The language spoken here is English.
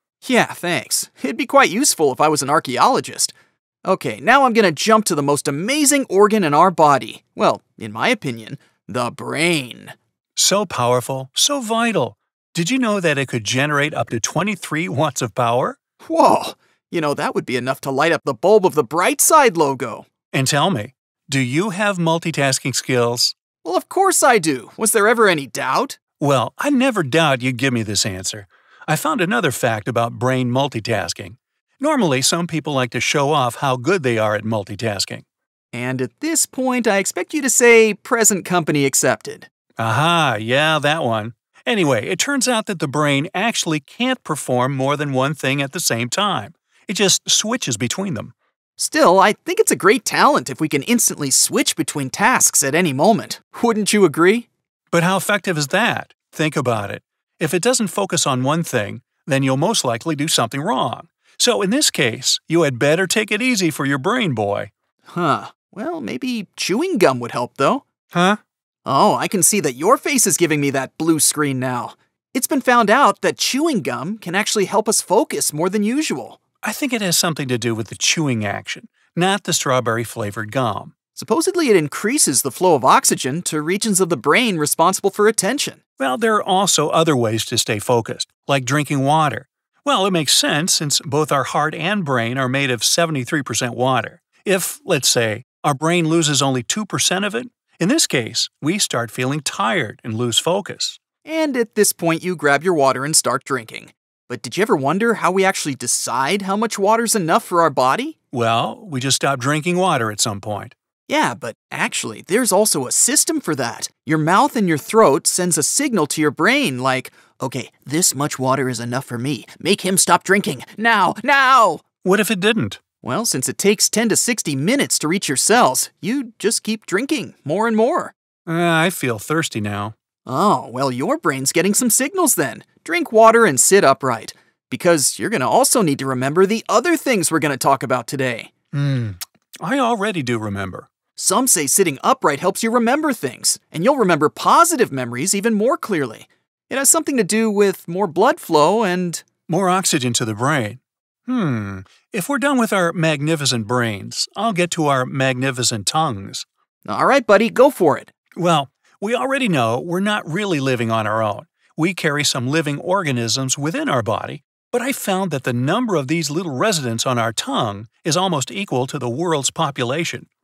Yeah, thanks. It'd be quite useful if I was an archaeologist. Okay, now I'm gonna jump to the most amazing organ in our body. Well, in my opinion, the brain. So powerful, so vital. Did you know that it could generate up to 23 watts of power? Whoa! You know, that would be enough to light up the bulb of the Bright Side logo. And tell me, do you have multitasking skills? Well, of course I do. Was there ever any doubt? Well, I never doubt you'd give me this answer. I found another fact about brain multitasking. Normally, some people like to show off how good they are at multitasking. And at this point, I expect you to say present company accepted. Aha, yeah, that one. Anyway, it turns out that the brain actually can't perform more than one thing at the same time. It just switches between them. Still, I think it's a great talent if we can instantly switch between tasks at any moment. Wouldn't you agree? But how effective is that? Think about it. If it doesn't focus on one thing, then you'll most likely do something wrong. So in this case, you had better take it easy for your brain, boy. Huh. Well, maybe chewing gum would help, though. Huh? Oh, I can see that your face is giving me that blue screen now. It's been found out that chewing gum can actually help us focus more than usual. I think it has something to do with the chewing action, not the strawberry flavored gum. Supposedly, it increases the flow of oxygen to regions of the brain responsible for attention. Well, there are also other ways to stay focused, like drinking water. Well, it makes sense since both our heart and brain are made of 73% water. If, let's say, our brain loses only 2% of it, in this case, we start feeling tired and lose focus. And at this point, you grab your water and start drinking. But did you ever wonder how we actually decide how much water's enough for our body? Well, we just stop drinking water at some point. Yeah, but actually, there's also a system for that. Your mouth and your throat sends a signal to your brain like, okay, this much water is enough for me. Make him stop drinking. Now, now! What if it didn't? Well, since it takes 10 to 60 minutes to reach your cells, you just keep drinking more and more. Uh, I feel thirsty now. Oh, well, your brain's getting some signals then. Drink water and sit upright. Because you're going to also need to remember the other things we're going to talk about today. Hmm, I already do remember. Some say sitting upright helps you remember things, and you'll remember positive memories even more clearly. It has something to do with more blood flow and. More oxygen to the brain. Hmm, if we're done with our magnificent brains, I'll get to our magnificent tongues. All right, buddy, go for it. Well, we already know we're not really living on our own. We carry some living organisms within our body, but I found that the number of these little residents on our tongue is almost equal to the world's population.